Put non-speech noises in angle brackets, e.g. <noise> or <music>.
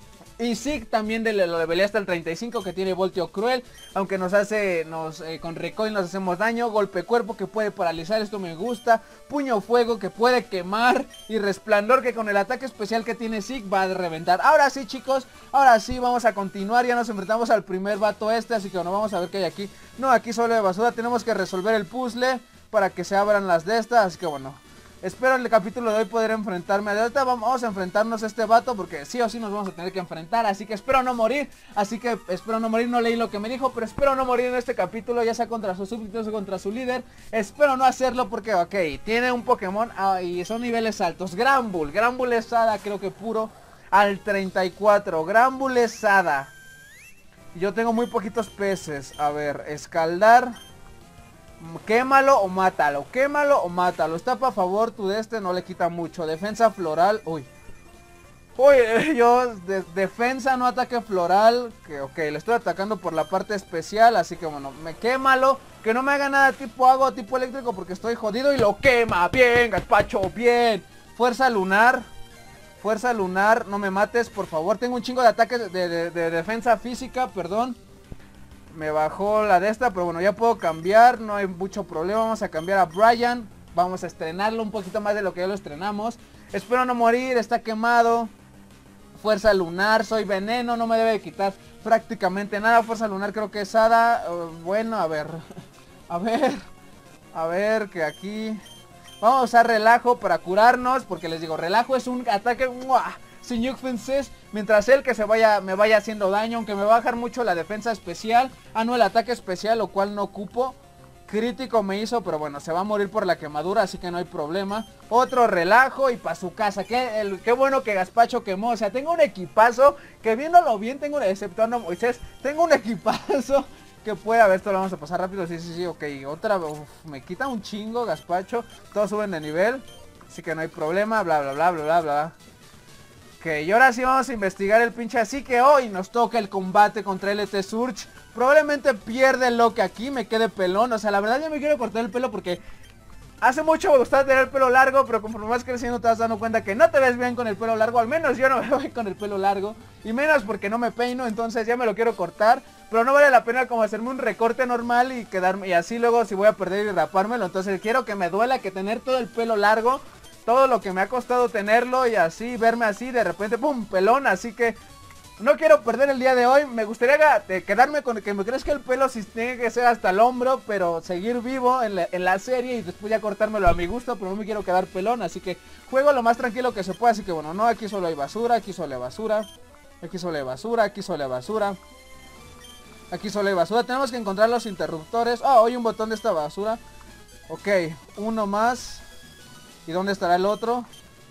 y Sig también de, lo levelé hasta el 35 que tiene Voltio Cruel. Aunque nos hace, nos, eh, con Recoil nos hacemos daño. Golpe cuerpo que puede paralizar, esto me gusta. Puño fuego que puede quemar. Y resplandor que con el ataque especial que tiene Sig va a reventar. Ahora sí chicos, ahora sí vamos a continuar. Ya nos enfrentamos al primer vato este. Así que bueno, vamos a ver qué hay aquí. No, aquí solo de basura. Tenemos que resolver el puzzle para que se abran las de estas. Así que bueno, Espero en el capítulo de hoy poder enfrentarme. De ahorita vamos a enfrentarnos a este vato porque sí o sí nos vamos a tener que enfrentar. Así que espero no morir. Así que espero no morir. No leí lo que me dijo, pero espero no morir en este capítulo. Ya sea contra sus súbditos o contra su líder. Espero no hacerlo porque, ok, tiene un Pokémon ah, y son niveles altos. Granbull. Granbull Esada creo que puro al 34. Granbull Esada. Yo tengo muy poquitos peces. A ver, escaldar. Quémalo o mátalo, quémalo o mátalo. Está para favor tu de este, no le quita mucho. Defensa floral, uy. Uy, <laughs> yo, de, defensa, no ataque floral. Que ok, le estoy atacando por la parte especial. Así que bueno, me quémalo. Que no me haga nada tipo agua tipo eléctrico porque estoy jodido y lo quema. Bien, gazpacho, bien. Fuerza lunar. Fuerza lunar, no me mates, por favor. Tengo un chingo de ataques de, defensa física, perdón. Me bajó la de esta, pero bueno, ya puedo cambiar, no hay mucho problema. Vamos a cambiar a Brian. Vamos a estrenarlo un poquito más de lo que ya lo estrenamos. Espero no morir, está quemado. Fuerza lunar, soy veneno, no me debe quitar prácticamente nada. Fuerza lunar creo que es Ada. Uh, bueno, a ver. <laughs> A ver. A ver, que aquí... Vamos a usar relajo para curarnos. Porque les digo, relajo es un ataque... Sin mientras él que se vaya, me vaya haciendo daño, aunque me va a bajar mucho la defensa especial. Ah, no, el ataque especial, lo cual no ocupo. Crítico me hizo, pero bueno, se va a morir por la quemadura, así que no hay problema. Otro relajo y para su casa. Qué, bueno que Gaspacho quemó. O sea, tengo un equipazo que viéndolo bien, tengo, exceptuando Moisés, tengo un <laughs> equipazo que puede. A ver, esto lo vamos a pasar rápido. Sí, sí, sí, ok. Otra, me quita un chingo Gaspacho. Todos suben de nivel. Así que no hay problema, bla, bla, bla, bla, bla, bla. Ok, y ahora sí vamos a investigar el pinche. Así que hoy nos toca el combate contra LT Surge. Probablemente pierde el que aquí, me quede pelón. O sea, la verdad ya me quiero cortar el pelo porque hace mucho me gustaba tener el pelo largo, pero conforme vas creciendo te vas dando cuenta que no te ves bien con el pelo largo. Al menos yo no me <laughs> veo con el pelo largo. Y menos porque no me peino, entonces ya me lo quiero cortar. Pero no vale la pena como hacerme un recorte normal y quedarme. Y así luego si voy a perder y rapármelo. Entonces quiero que me duela que tener todo el pelo largo todo lo que me ha costado tenerlo y así, verme así, de repente, ¡pum! Pelón, así que no quiero perder el día de hoy. Me gustaría quedarme con que me crezca el pelo si tiene que ser hasta el hombro, pero seguir vivo en la, serie y después ya cortármelo a mi gusto, pero no me quiero quedar pelón, así que juego lo más tranquilo que se pueda, así que bueno, no, aquí solo hay basura, aquí solo hay basura, aquí solo hay basura, aquí solo hay basura. Aquí solo hay basura, tenemos que encontrar los interruptores. Ah, oh, un botón de esta basura. Ok, uno más. ¿Y dónde estará el otro?